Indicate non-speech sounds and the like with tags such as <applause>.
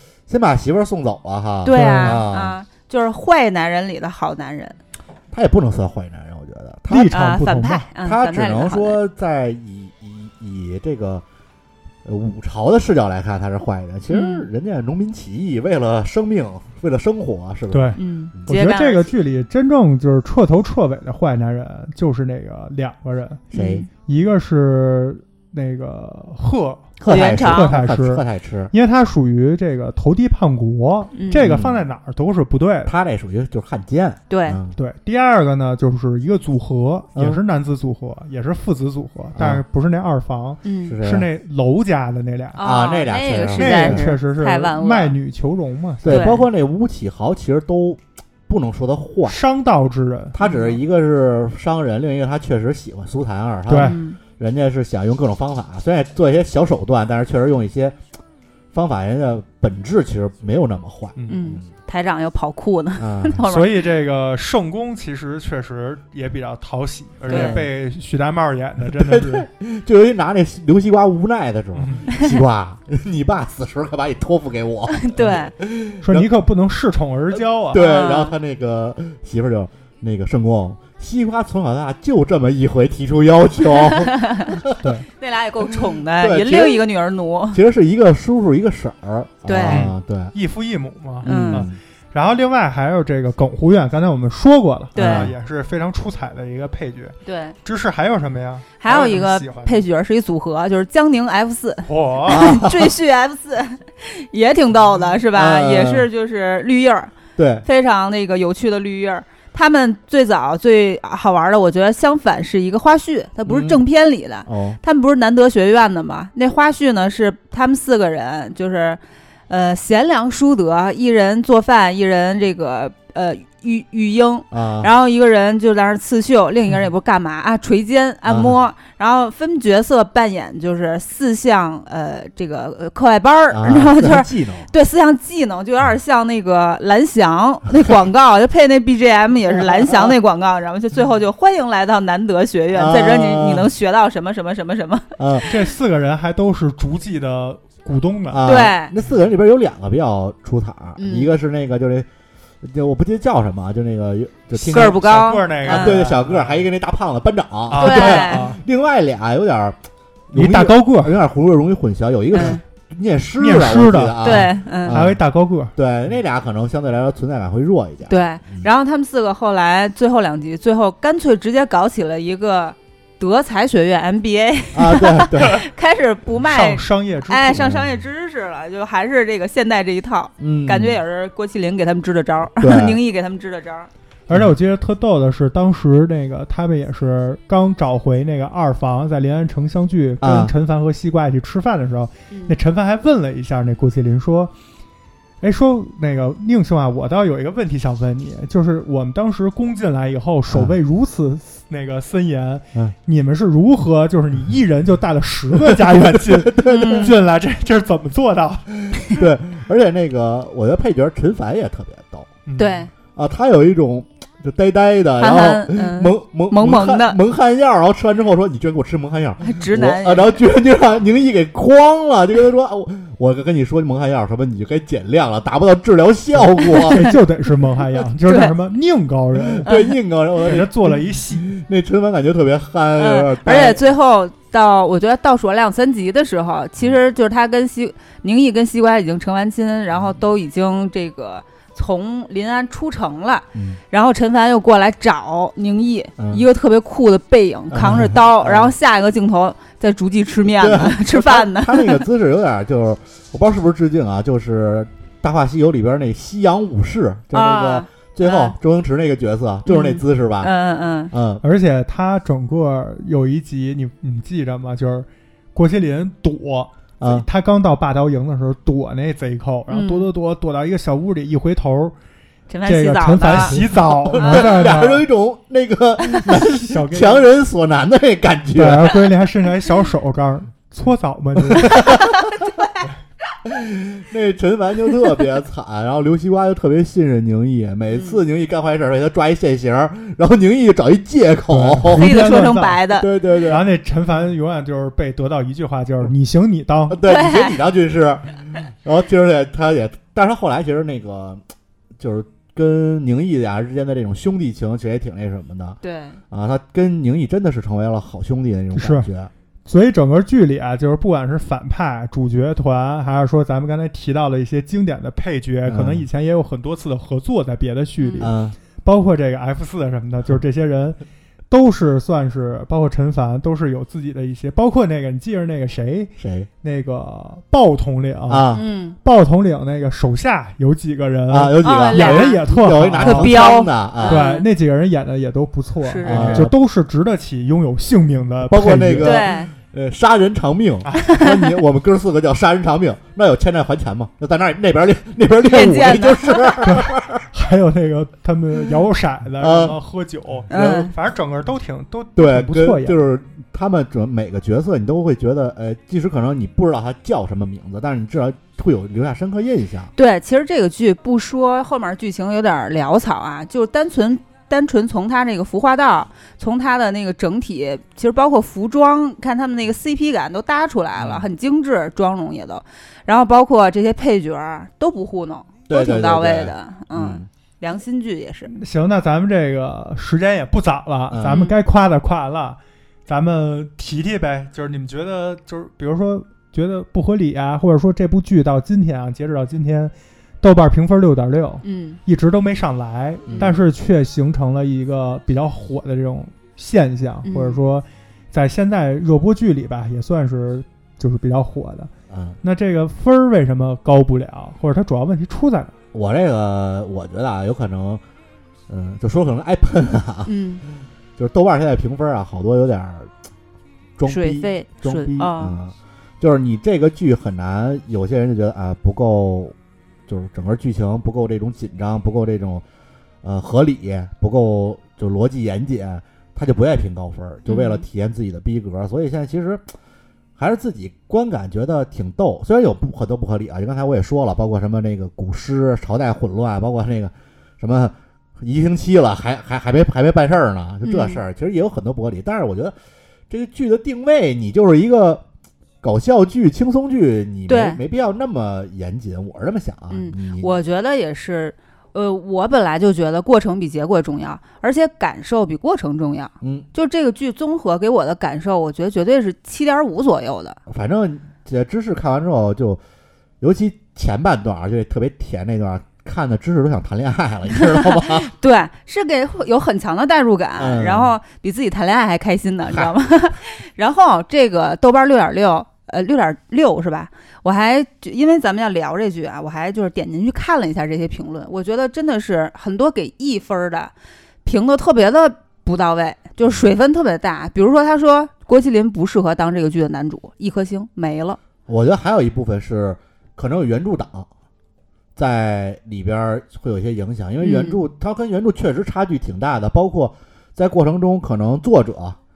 先把媳妇儿送走了哈。对啊啊啊，就是坏男人里的好男人他也不能算坏男人，我觉得他立啊场，不反同嘛派，，啊他反只派里的能好男人说在以以以这个呃五朝的视角来看他是坏人，其实嗯人家农民起义为了生命，为了生活，是不是？对。嗯，我觉结得这伴个剧里真正就是彻头彻尾的坏男人，就是那个两个人，嗯谁？一个是那个贺，贺太元师，朝贺太贺太师贺太师，因为他属于这个投敌叛国，嗯这个放在哪儿都是不对的。他那属于就是汉奸。对嗯对，第二个呢，就是一个组合，嗯也是男子组合，也是父子组合，但是不是那二房，嗯谁是那楼家的那俩，啊哦那俩确那个实实是那在个确实是太万恶了卖女求荣嘛，对，对包括那吴启豪，其实都不能说他坏，商道之人。他只是嗯一个是商人，另一个他确实喜欢苏檀儿，他对嗯人家是想用各种方法，虽然也做一些小手段，但是确实用一些方法，人家本质其实没有那么坏。嗯，台长又跑酷呢，啊，后面所以这个圣公其实确实也比较讨喜，而且对被许大茂演的真的是， <laughs> 就由于拿那刘西瓜无奈的时候，嗯西瓜， <laughs> 你爸死时候可把你托付给 <laughs> 我。对，说你可不能恃宠而骄啊。对，啊然后他那个媳妇儿就那个圣公，西瓜从小到大就这么一回提出 <laughs> 要求，那俩也够宠对的，也其实另一个女儿奴，其实是一个叔叔一个婶儿。对啊，对，异父异母嘛，嗯，然后另外还有这个耿护院，刚才我们说过了，对啊也是非常出彩的一个配角。对，芝士还有什么 <laughs> 呀？还有一什么个喜欢的配角是一组合，就是江宁 F 四、哇， <laughs> 赘婿 F 四，也挺逗的，是吧？嗯也是就是绿叶儿，对，非常那个有趣的绿叶儿。他们最早最好玩的，我觉得相反是一个花絮，它不是嗯正片里的，哦，他们不是南德学院的吗？那花絮呢是他们四个人，就是呃贤良淑德，一人做饭，一人这个呃育育婴，啊，然后一个人就在那儿刺绣，另一个人也不干嘛啊，捶肩按摩，然后分角色扮演就是四项呃这个呃课外班儿，<laughs> 啊 <laughs> 然后就这是。技能，对四项技能就有点像那个蓝 <laughs> 翔那广告，就配那 BGM 也是蓝翔那广告，然后就最后就欢迎来到南德学院，在这儿啊你你能学到什么什么什么什么。嗯这四个人还都是竹记的股东呢。啊，对那四个人里边有两个比较出彩儿，嗯一个是那个就是就我不记得叫什么，就那个就听个儿不小高个，儿那啊个，对对小个儿，还有一个那大胖子班长，啊，对啊另外俩有点儿一大高个儿，有点儿葫芦容易混淆，有一个是嗯，念诗念的，诗我记的得啊，对，嗯，啊还有一大高个儿，对，那俩可能相对来说存在感会弱 <laughs> 一点，对，然后他们四个后来最后两集，最后干脆直接搞起了一个德才学院 MBA，啊，对对，开始不卖上，商业之哎，父上商业知识了，就还是这个现代这一套，嗯，感觉也是郭麒麟给他们支的招儿，对 <laughs> 宁毅给他们支的招 <laughs> 儿。而且我记得特逗的是，当时那个他们也是刚找回那个二房，在临安城相聚，啊跟陈凡和西瓜一起吃饭的时候，嗯那陈凡还问了一下那郭麒麟说：“哎，说那个宁兄啊，我倒有一个问题想问你，就是我们当时攻进来以后，守卫如此那个森严，嗯你们是如何就是你一人就带了十个家园进 <laughs> 嗯进来，这这是怎么做到？对，而且那个我觉得配角陈凡也特别逗嗯对，啊，他有一种就呆呆的，韩然寒后，嗯，萌萌萌萌汉的萌汉药，然后吃完之后说你居然给我吃萌汉药，直我男啊，然后居然就让宁毅给诓了，就跟他说啊我我跟你说蒙汗药什么，你就该减量了，达不到治疗效 <laughs> 果。。嗯这就得是蒙汉阳，就是那什么宁高人对，硬啊刚，然后给那他做了一戏，那陈凡感觉特别憨，有嗯呃点，而且呆最后到我觉得倒数两三集的时嗯候，其实就是他跟西宁毅跟西瓜已经成完亲，然后都已经这个从临安出城了，嗯然后陈凡又过来找宁毅，嗯一个特别酷的背影，扛着刀，嗯然后下一个镜头在竹记吃面呢， <laughs> 吃饭 <laughs> 呢，他那个姿势有点就是，我不知道是不是致敬啊，就是《大话西游》里边那西洋武士，就那个啊，最后啊周星驰那个角色，就是那姿势吧？嗯嗯嗯而且他整个有一集，你你记着吗？就是郭麒麟躲，啊他刚到霸刀营的时候躲那贼寇，然后嗯躲躲躲躲到一个小屋里，一回头，嗯，陈凡这洗个澡嗯陈呢，凡洗澡呢，在那俩人有儿一种那个嗯小给强人所难的那感对，觉，然后郭麒麟还伸出一小手刚搓澡嘛，你 <laughs> 那陈凡就特别惨，然后刘西瓜就特别信任宁毅，每嗯次宁毅干坏事儿被他抓一现行，然后宁毅就找一借口， <laughs> 黑的说成白的，对对对，啊然后那陈凡永远就是被得到一句话，就是你行你当， <laughs> 对，你给你当军师，然后其实也他也，但是他后来其实那个就是跟宁毅俩人之间的这种兄弟情，其实也挺那什么的对，啊，他跟宁毅真的是成为了好兄弟的那种感觉，所以整个剧里啊，就是不管是反派、主角团，还是说咱们刚才提到的一些经典的配角，嗯可能以前也有很多次的合作在别的剧里，嗯嗯包括这个 F 四什么的，就是这些人都是算是，包括陈凡都是有自己的一些，包括那个你记着那个谁，谁那个鲍统领，啊嗯，鲍统领那个手下有几个人，啊有几啊个演嗯人也特有一拿好长特彪枪的啊，对，那几个人演的也都不错，是是啊是就都是值得起拥有姓名的包配角，括那个对，呃，杀人偿命，说你我们哥四个叫杀人偿命，那有欠债还钱吗？那在那儿那边练那边练武练剑呢就是， <laughs> 还有那个他们摇骰子，啊然后喝酒，嗯反正整个都挺都对，挺不错跟也。就是他们主要每个角色你都会觉得，呃，即使可能你不知道他叫什么名字，但是你至少会有留下深刻印象。对，其实这个剧不说后面剧情有点儿潦草啊，就是单纯单纯从它那个服化道，从它的那个整体，其实包括服装，看他们那个 CP 感都搭出来了，嗯很精致，妆容也都，然后包括这些配角儿都不糊弄，对都对挺对到位对的，嗯嗯，，良心剧也是，行，那咱们这个时间也不早了，嗯咱们该夸的夸完了，咱们提提呗。就是你们觉得，就是比如说觉得不合理啊，或者说这部剧到今天啊，截止到今天，豆瓣评分六点六，嗯一直都没上来，嗯但是却形成了一个比较火的这种现象，嗯或者说在现在热播剧里吧，也算是就是比较火的。嗯，那这个分儿为什么高不了，或者它主要问题出在哪儿？我这个我觉得啊，有可能嗯，就说可能挨喷啊，嗯，就是豆瓣现在评分啊，好多有点儿装水逼，费装水逼啊，啊、就是你这个剧很难，有些人就觉得啊不够，就是整个剧情不够这种紧张，不够这种呃合理，不够就逻辑严谨，他就不愿意评高分儿，就为了嗯体验自己的逼格，所以现在其实。还是自己观感觉得挺逗，虽然有不很多不合理啊，就刚才我也说了，包括什么那个古诗朝代混乱，包括那个什么一星期了还还还没还没办事儿呢，就这事嗯儿、其实也有很多不合理，但是我觉得这个剧的定位，你就是一个搞笑剧、轻松剧，你对没没必要那么严谨，我是这么想啊。嗯你我觉得也是。呃，我本来就觉得过程比结果重要，而且感受比过程重要。嗯，就这个剧综合给我的感受，我觉得绝对是七点五左右的。反正这知识看完之后就，尤其前半段啊，就特别甜那段，看的知识都想谈恋爱了，你知道吗？ <laughs> 对，是给有很强的代入感，嗯然后比自己谈恋爱还开心呢，你知 <laughs> 道吗？ <laughs> 然后这个豆瓣六点六，呃，六点六是吧？我还就因为咱们要聊这剧啊，我还就是点进去看了一下这些评论，我觉得真的是很多给一分儿的评的特别的不到位，就是水分特别大。比如说他说郭麒麟不适合当这个剧的男主，一颗星没了。我觉得还有一部分是可能有原著党。在里边儿会有一些影响，因为嗯原著、它跟原著确实差距挺大的，包括在过程中可能作者